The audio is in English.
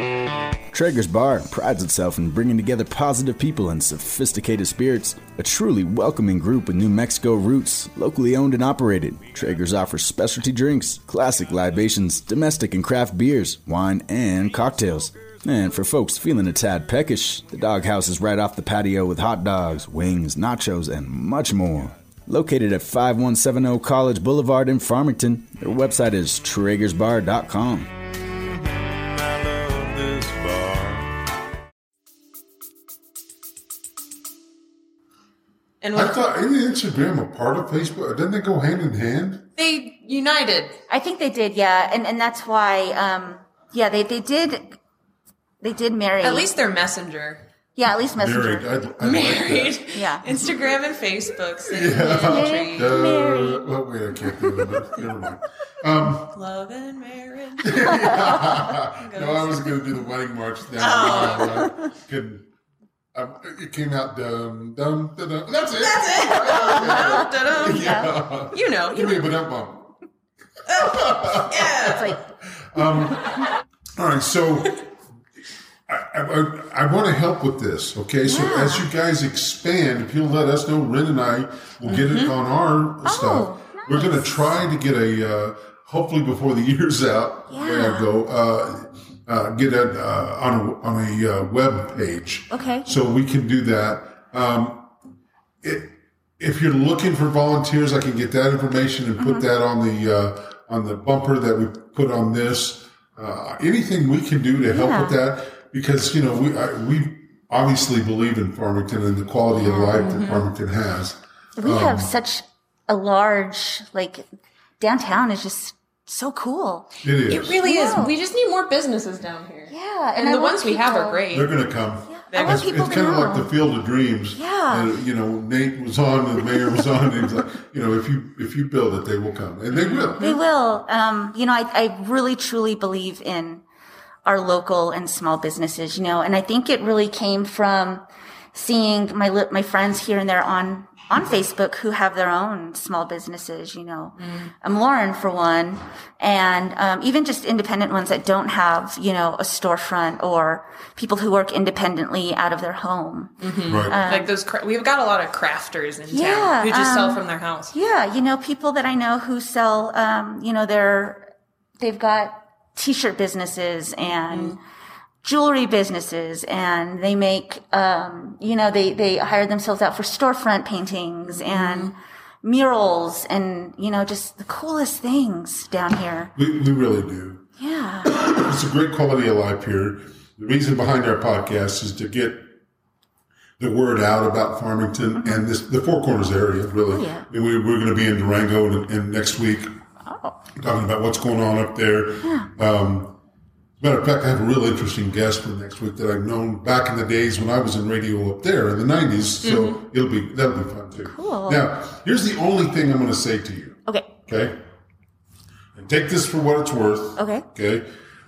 Traeger's Bar prides itself in bringing together positive people and sophisticated spirits. A truly welcoming group with New Mexico roots, locally owned and operated. Traeger's offers specialty drinks, classic libations, domestic and craft beers, wine, and cocktails. And for folks feeling a tad peckish, the doghouse is right off the patio with hot dogs, wings, nachos, and much more. Located at 5170 College Boulevard in Farmington, their website is traegersbar.com. And I when thought isn't Instagram a part of Facebook? Doesn't it go hand in hand? they united. I think they did, yeah, and and that's why, um, yeah, they they did, they did marry. At least their messenger. yeah, at least Messenger. Married. I, I Married. Like that. Yeah. Instagram and Facebook. Same Yeah. country. Uh, well, wait, I can't think of it. Never mind. Um, Love and marriage. no, I was going to do the wedding march. Down oh. I couldn't. Um, it came out dum dum dum. dum. That's it. That's it. Da-dum. You know. Give me a banana bump. It's like All right, so I, I, I want to help with this. Okay, so as you guys expand, if you'll let us know, Ren and I will get it on our stuff. We're going to try to get a uh, hopefully before the year's out. There I go. Uh, uh, get it uh, on a, on a uh, web page. Okay. So we can do that. Um, it, if you're looking for volunteers, I can get that information and put that on the uh, on the bumper that we put on this. Uh, anything we can do to help with that, because you know we I, we obviously believe in Farmington and the quality of life that Farmington has. we have such a large like downtown is just so cool. It is. It really is. We just need more businesses down here. Yeah, And, I the want ones we have people- are great. They're going to come. I want It's, people to kind of know. like the Field of Dreams. Yeah. Uh, you know, Nate was on, and the mayor was on. And he's like, you know, if you if you build it, they will come, and they will. they will. Um, you know, I, I really truly believe in our local and small businesses. You know, and I think it really came from seeing my li- my friends here and there on on Facebook who have their own small businesses. You know, I'm Lauren for one, and um, even just independent ones that don't have you know a storefront or people who work independently out of their home. Right. Uh, like those, cra- we've got a lot of crafters in Yeah, town who just sell um, from their house. Yeah, you know, people that I know who sell, um, you know, their they've got t-shirt businesses and Mm-hmm. jewelry businesses, and they make, um, you know, they they hire themselves out for storefront paintings Mm-hmm. and murals, and you know, just the coolest things down here. We, we really do. Yeah, It's a great quality of life here. The reason behind our podcast is to get the word out about Farmington and this the Four Corners area, really. Mm-hmm. yeah. And we, we're going to be in Durango and, and next week Oh. talking about what's going on up there. Um, matter of fact, I have a real interesting guest for next week that I've known back in the days when I was in radio up there in the 90s. So it'll be, that'll be fun too. Mm-hmm. Cool. Now, here's the only thing I'm going to say to you. Okay. Okay. And take this for what it's worth. Okay. Okay.